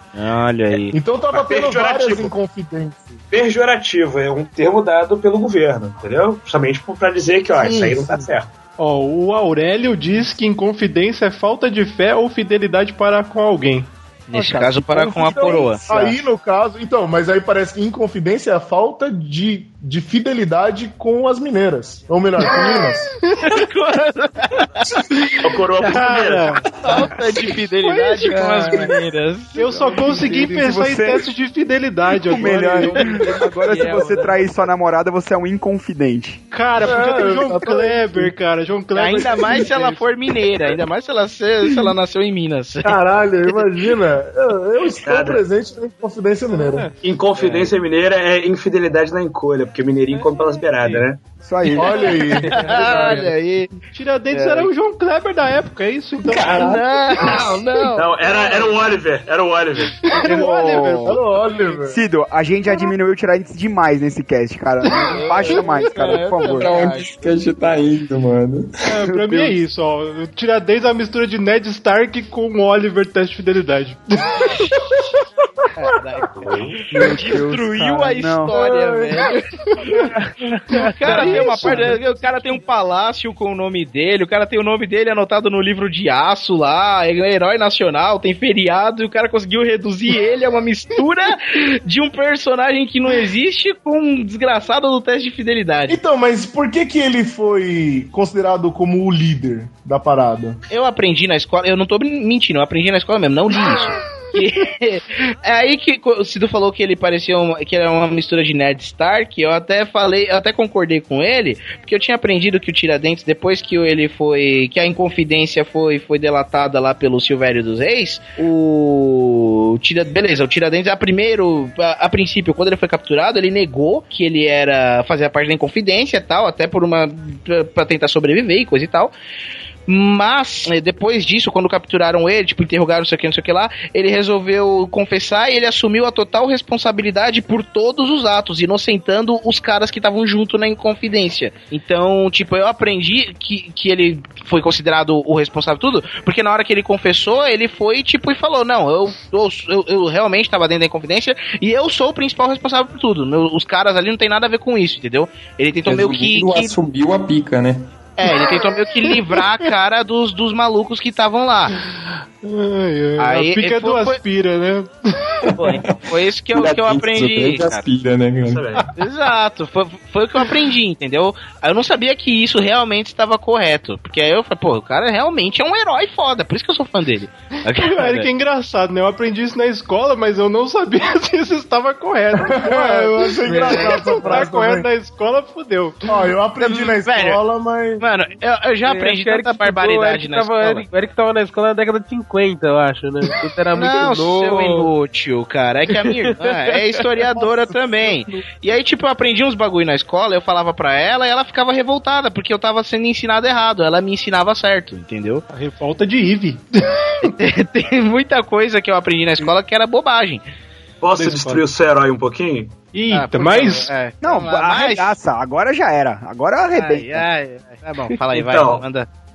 Olha aí. Então tava Mas tendo várias pejorativo. inconfidências. Pejorativo é um termo dado pelo governo, entendeu? Justamente para dizer que, ó, isso aí não tá certo. Ó, o Aurélio diz que inconfidência é falta de fé ou fidelidade para com alguém. Nesse caso, para com a então, coroa. Aí, no caso, então, mas aí parece que inconfidência é a falta de, de fidelidade com as mineiras. Ou melhor, com Minas. A coroa portuguesa. Falta de fidelidade com as mineiras. Eu só consegui Se pensar em você- teste de fidelidade O agora. melhor. Eu- Agora, se você trair sua namorada, você é um inconfidente. Cara, podia ter É, o João. Kleber, cara. João Kleber. Ainda mais se ela for mineira, ainda mais se ela, se, se ela nasceu em Minas. Caralho, imagina. Eu, eu estou Cara. presente na Inconfidência Mineira. Inconfidência mineira é infidelidade na encolha, porque mineirinho come pelas beiradas, né? Isso aí. Olha aí. Olha aí. Tiradentes É. era o João Kleber da época, é isso? Então. Não, não. Não, era, era o Oliver, era o Oliver. Era o Oliver. Olha o Oliver. Cido, a gente já diminuiu o Tiradentes demais nesse cast, cara. Baixa mais, cara, por favor. Pra onde esse cast tá indo, mano? É, pra mim é isso, ó. O Tiradentes é a mistura de Ned Stark com o Oliver teste de fidelidade. Destruiu a não. história, velho. O cara, tem uma parte, o cara tem um palácio com o nome dele, o cara tem o nome dele anotado no livro de aço lá, é herói nacional, tem feriado, e o cara conseguiu reduzir ele a uma mistura de um personagem que não existe com um desgraçado do teste de fidelidade. Então, mas por que que ele foi considerado como o líder da parada? Eu aprendi na escola, eu não tô mentindo, eu aprendi na escola mesmo, não li isso. E é aí que o Cido falou que ele parecia uma, que era uma mistura de Ned Stark. Eu até falei, eu até concordei com ele, porque eu tinha aprendido que o Tiradentes, depois que ele foi. que a Inconfidência foi, foi delatada lá pelo Silvério dos Reis, o. Tira, beleza, o Tiradentes, a primeiro, a, a princípio, quando ele foi capturado, ele negou que ele era. fazia parte da Inconfidência tal, até por uma. pra, pra tentar sobreviver e coisa e tal. Mas, eh, depois disso, quando capturaram ele, tipo, interrogaram não sei o que, não sei o que lá, ele resolveu confessar e ele assumiu a total responsabilidade por todos os atos, inocentando os caras que estavam junto na Inconfidência. Então, tipo, eu aprendi que, que ele foi considerado o responsável por tudo, porque na hora que ele confessou, ele foi, tipo, e falou, não, eu, eu, eu, eu realmente estava dentro da Inconfidência e eu sou o principal responsável por tudo. Meu- os caras ali não tem nada a ver com isso, entendeu? Ele tentou meio que... Que- assumiu a pica, né? É, ele tentou meio que livrar a cara dos, dos malucos que estavam lá. Ai, ai, Aí, a pica é do aspira, né? Foi, foi isso que eu, que eu aprendi, cara. Aspira, né? Exato, foi, foi o que eu aprendi, entendeu? Aí Eu não sabia que isso realmente estava correto. Porque aí eu falei, pô, o cara realmente é um herói foda, por isso que eu sou fã dele. Cara, que é engraçado, né? Eu aprendi isso na escola, mas eu não sabia se isso estava correto. É, eu achei engraçado essa tá correto na escola, fudeu. Ó, eu aprendi na escola, mas. Mano, eu, eu já aprendi tanta barbaridade na tava, escola. Eric, o Eric tava na escola na década de 50, eu acho, né? Ele era muito Não, novo. seu inútil, cara. É que a minha irmã é historiadora também. E aí, tipo, eu aprendi uns bagulho na escola, eu falava pra ela e ela ficava revoltada, porque eu tava sendo ensinado errado. Ela me ensinava certo, entendeu? A revolta de Eve. Tem muita coisa que eu aprendi na escola que era bobagem. Posso destruir o seu herói um pouquinho? Eita, por mas. é. Não, Mas- arregaça. Agora já era. Agora arrebenta. Ai, ai, ai. Tá bom, fala aí, vai, Então, manda.